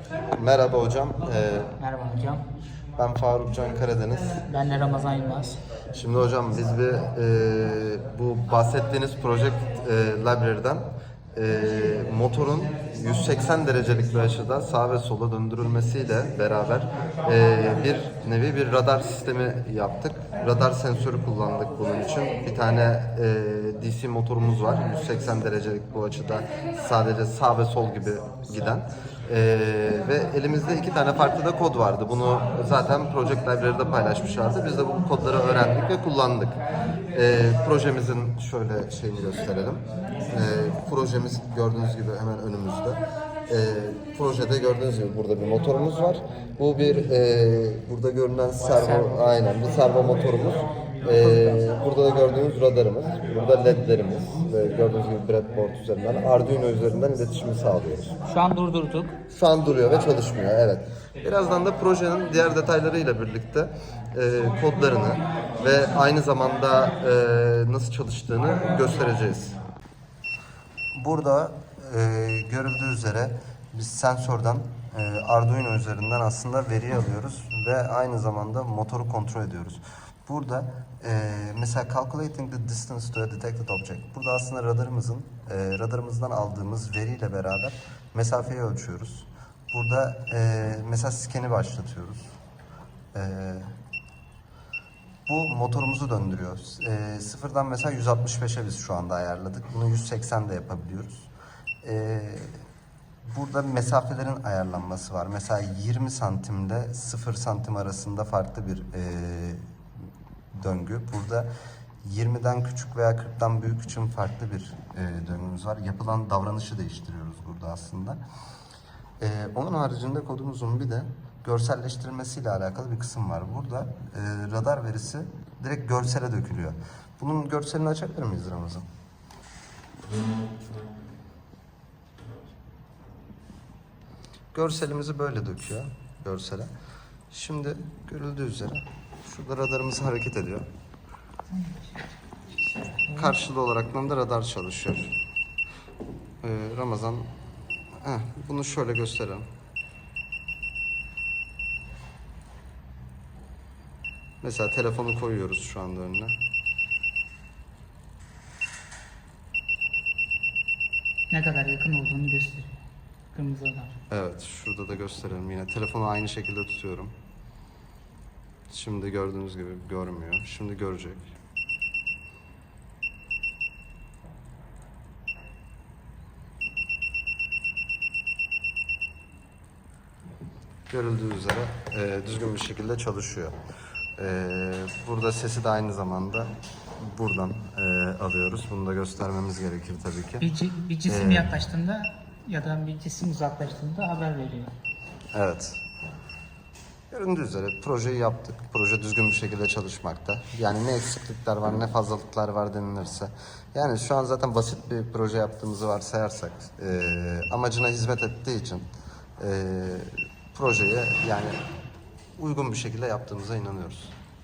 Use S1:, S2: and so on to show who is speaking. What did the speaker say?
S1: Merhaba hocam. Ee,
S2: Merhaba hocam.
S1: ben Faruk Can Karadeniz.
S2: Ben de Ramazan Yılmaz.
S1: Şimdi hocam biz bir e, bu bahsettiğiniz Project e, Library'den e, motorun 180 derecelik bir açıda sağa ve sola döndürülmesiyle beraber e, bir nevi bir radar sistemi yaptık. Radar sensörü kullandık bunun için. Bir tane e, DC motorumuz var. 180 derecelik bu açıda sadece sağ ve sol gibi giden. Ee, ve elimizde iki tane farklı da kod vardı. Bunu zaten Project Library'de paylaşmışlardı. Biz de bu kodları öğrendik ve kullandık. Ee, projemizin şöyle şeyini gösterelim. Ee, projemiz gördüğünüz gibi hemen önümüzde. Ee, projede gördüğünüz gibi burada bir motorumuz var. Bu bir e, burada görünen servo, aynen bir servo motorumuz. Ee, burada da gördüğünüz radarımız, burada ledlerimiz ve gördüğünüz gibi breadboard üzerinden Arduino üzerinden iletişimi sağlıyoruz.
S2: Şu an durdurduk.
S1: Şu an duruyor ve çalışmıyor. Evet. Birazdan da projenin diğer detaylarıyla birlikte e, kodlarını ve aynı zamanda e, nasıl çalıştığını göstereceğiz. Burada e, görüldüğü üzere biz sensörden e, Arduino üzerinden aslında veri alıyoruz ve aynı zamanda motoru kontrol ediyoruz. Burada e, mesela calculating the distance to a detected object. Burada aslında radarımızın e, radarımızdan aldığımız veriyle beraber mesafeyi ölçüyoruz. Burada e, mesela skeni başlatıyoruz. E, bu motorumuzu döndürüyor. E, sıfırdan mesela 165'e biz şu anda ayarladık. Bunu 180 de yapabiliyoruz. E, burada mesafelerin ayarlanması var. Mesela 20 santimle 0 santim arasında farklı bir e, döngü. Burada 20'den küçük veya 40'tan büyük için farklı bir e, döngümüz var. Yapılan davranışı değiştiriyoruz burada aslında. Ee, onun haricinde kodumuzun bir de görselleştirilmesiyle alakalı bir kısım var. Burada e, radar verisi direkt görsele dökülüyor. Bunun görselini açabilir miyiz Ramazan? Görselimizi böyle döküyor görsele. Şimdi görüldüğü üzere şurada radarımız hareket ediyor. Karşılığı olarak da radar çalışıyor. Ee, Ramazan Heh, bunu şöyle gösterelim. Mesela telefonu koyuyoruz şu anda önüne.
S2: Ne kadar yakın olduğunu gösteriyor. Kırmızı radar.
S1: Evet, şurada da gösterelim yine. Telefonu aynı şekilde tutuyorum. Şimdi gördüğünüz gibi görmüyor. Şimdi görecek. Görüldüğü üzere e, düzgün bir şekilde çalışıyor. E, burada sesi de aynı zamanda buradan e, alıyoruz. Bunu da göstermemiz gerekir tabii ki.
S2: Bir, ci- bir cisim yaklaştığında ya da bir cisim uzaklaştığında haber veriyor.
S1: Evet. Göründüğü üzere projeyi yaptık. Proje düzgün bir şekilde çalışmakta. Yani ne eksiklikler var ne fazlalıklar var denilirse. Yani şu an zaten basit bir proje yaptığımızı varsayarsak e, amacına hizmet ettiği için e, projeyi yani uygun bir şekilde yaptığımıza inanıyoruz.